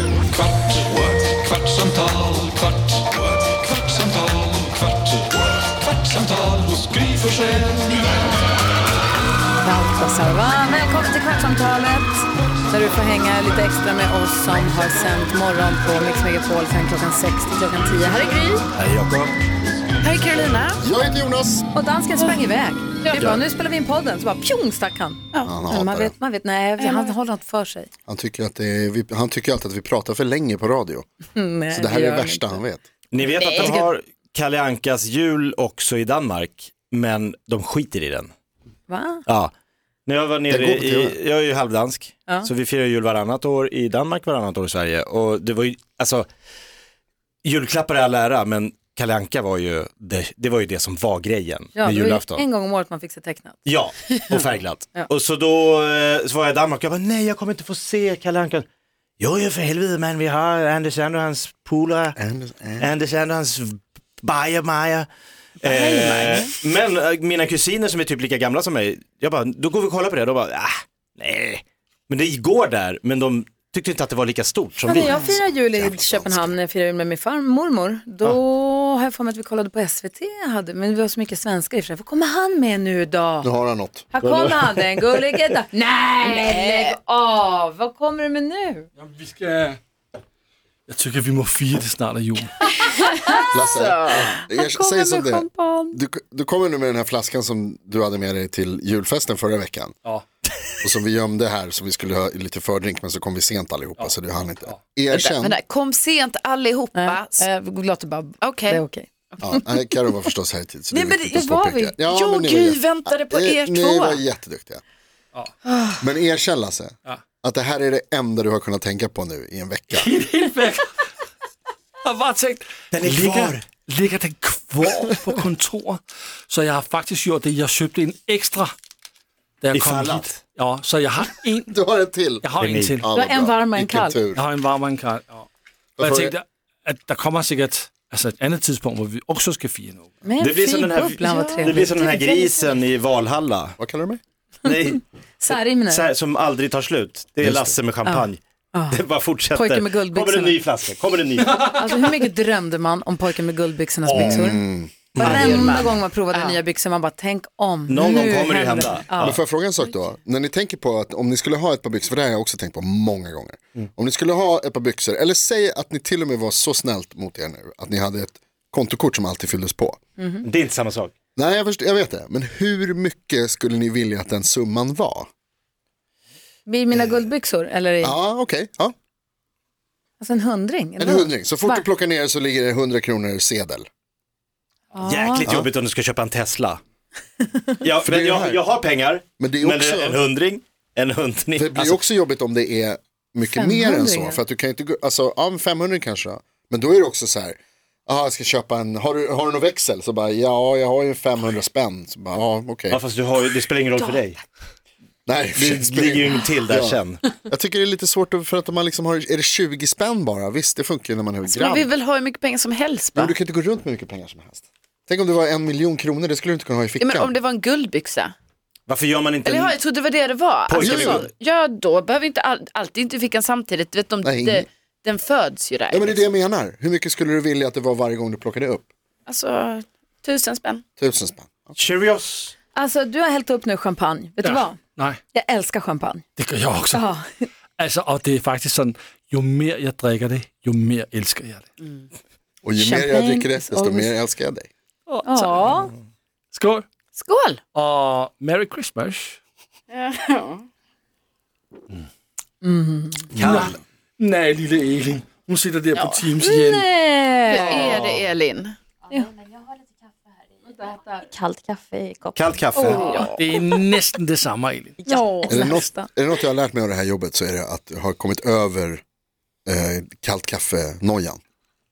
Kvart, what? kvartsamtal, kvart, what? kvartsamtal, kvart, what? kvartsamtal hos Gry Forssell med vänner. Baltasar. Välkommen till Kvartsamtalet där du får hänga lite extra med oss som har sänt morgon på Mix Megapol från klockan 6 till klockan 10. Här är Gry. Hej Jakob. Här är Carolina. Jag heter Jonas. Och dansken sprang iväg. Det är Ja. bra, nu spelar vi in podden. Så bara pjong stack han. Han Men man hatar det. vet, man vet, nej, han håller något för sig. Han tycker, att det är, vi, han tycker alltid att vi pratar för länge på radio. Mm, Nej, Så det här är gör det han värsta han vet. Ni vet Nej. att de har Kalle Ankas jul också i Danmark, men de skiter i den. inte. Va? Ja. När jag var nere Den går på i, TV. jag är ju halvdansk, Ja. så vi firar jul varannat år i Danmark, varannat år i Sverige. Och det var ju, alltså, julklappar är all ära, men Kalle Anka var ju det, det var ju det som var grejen Ja, med det var julafton. ju en gång om året man fick se tecknat. Ja, och färgglatt. Ja. Och så då eh, så var jag i Danmark och jag bara, nej jag kommer inte få se Kalle Anka. Jo, jo för helvete man, vi har Anders Anders och hans polare. Anders, eh. Mm. Anders Andersons Bajamaja. Eh, men eh, mina kusiner som är typ lika gamla som mig, jag bara, då går vi och kollar på det. De bara, ah, nej. Men det går där, men de tyckte inte att det var lika stort som Ja, vi. när jag firar jul i Köpenhamn, när jag firar jul med min farm- mormor, då har jag för mig att vi kollade på SVT, hade, men vi var så mycket svenskar i och för sig. Vad kommer han med nu då? Nu har han något. Här kommer han, den gullige då. Nej, lägg av! Vad kommer du med nu? Vi ska... Jag tycker vi må fira det snart är jul. Lasse, jag säger som det. är. champagne. Du, du kommer nu med den här flaskan som du hade med dig till julfesten förra veckan. Ja. Och som vi gömde här som vi skulle ha i lite fördrink men så kom vi sent allihopa så du hann inte. Erkänn. Vänta, kom sent allihopa. Nej, eh, låt det bara, Okej. det är okej. Ja, nej, Karo var förstås här i tid. Så Nej, är men viktigt det att var påpeka. vi. Ja, Jo, men ni var Gud, jätte- väntade på Eh, er Ni två. var jätteduktiga. Men erkänn Lasse, att det här är det enda du har kunnat tänka på nu i en vecka. Jag har bara tänkt, Den är kvar. ligger den kvar på kontoret? Så jag har faktiskt gjort det, jag köpte en extra. Där I jag kom fallet. hit. Ja, så jag har en, Du har en till. jag har Det är en ni. till. Ja, Du har vad en bra. varm och en Vilken kall. tur. Jag har en varm och en kall. Ja. Och jag Varför- tänkte att det kommer säkert alltså, ett annat tidspunkt där vi också ska fira något. Men Det blir som den här, bubblan, vad det blir trevligt. som den här grisen i Valhalla. Vad kallar du mig? Nej, Särimner. så här, som aldrig tar slut. Det är Lasse med champagne. Det bara fortsätter. Pojken med guldbyxorna. Kommer det en ny flaska? Kommer det en ny? Alltså hur mycket drömde man om pojken med guldbyxornas byxor? Mm. Varenda gång man provade nya byxor, man bara tänk om. Någon nu gång kommer det händer hända. Men får jag fråga en sak då? När ni tänker på att om ni skulle ha ett par byxor, för det här har jag också tänkt på många gånger. Om ni skulle ha ett par byxor, eller säg att ni till och med var så snällt mot er nu, att ni hade ett kontokort som alltid fylldes på. Mm. Det är inte samma sak. Nej, jag, först, jag vet det, men hur mycket skulle ni vilja att den summan var? Blir mina guldbyxor eller i, Ja, okej. Ja. alltså en hundring? eller En vad? hundring, så fort Va? du plockar ner så ligger det 100 kronor sedel. Jäkligt jobbigt om du ska köpa en Tesla. Ja, det är men ju jag, här. jag har pengar, Men det är men också- en hundring, en hundring. Det blir Alltså, också jobbigt om det är mycket mer än så. 500. För att du kan ju inte, gå- alltså, ja, men 500 kanske. Men då är det också så här, aha, jag ska köpa en, har du, har du någon växel? Så bara, ja, jag har ju 500 spänn. Så bara, ja, okej. ja, fast du har, ju- det spelar ingen roll för dig. Nej, Det ligger ju en till där Ja. sen. Jag tycker det är lite svårt att- för att om man liksom har, är det 20 spänn bara? Visst, det funkar ju när man är Man grabb. vill väl ha hur mycket pengar som helst Men va? du kan inte gå runt med mycket pengar som helst. Tänk om det var en miljon kronor, det skulle du inte kunna ha i Ja, fickan. men om det var en guldbyxa. Varför gör man inte Eller ja, en... jag trodde det var det det var. Pojken Alltså, med så, guld. ja, då behöver inte all, alltid inte fickan samtidigt. Du Vet, de, Nej, de, ingen- den föds ju där. Ja, men det är det jag menar. Hur mycket skulle du vilja att det var varje gång du plockade upp? Alltså, tusen spänn. Tusen spänn. Cheerios. Alltså du har hällt upp nu champagne, vet du vad? Nej, Jag älskar champagne. det gör jag också. Ja. Alltså, och det är faktiskt sån, ju mer jag dricker det, ju mer älskar jag det. Och ju mer jag Champagne dricker det, is desto always- mer älskar jag dig. ja. Skål! Skål! Och Merry Christmas! Mm. Kan. Mm. Nej, lille Elin. Hon sitter där på Teams igen. Hur är det Elin? kallt kaffe i koppen. Kallt kaffe. Oh. Det är nästan detsamma Elin. Ja, Är det, något, nästan. är det något jag har lärt mig av det här jobbet så är det att jag har kommit över eh, kallt kaffe-nojan.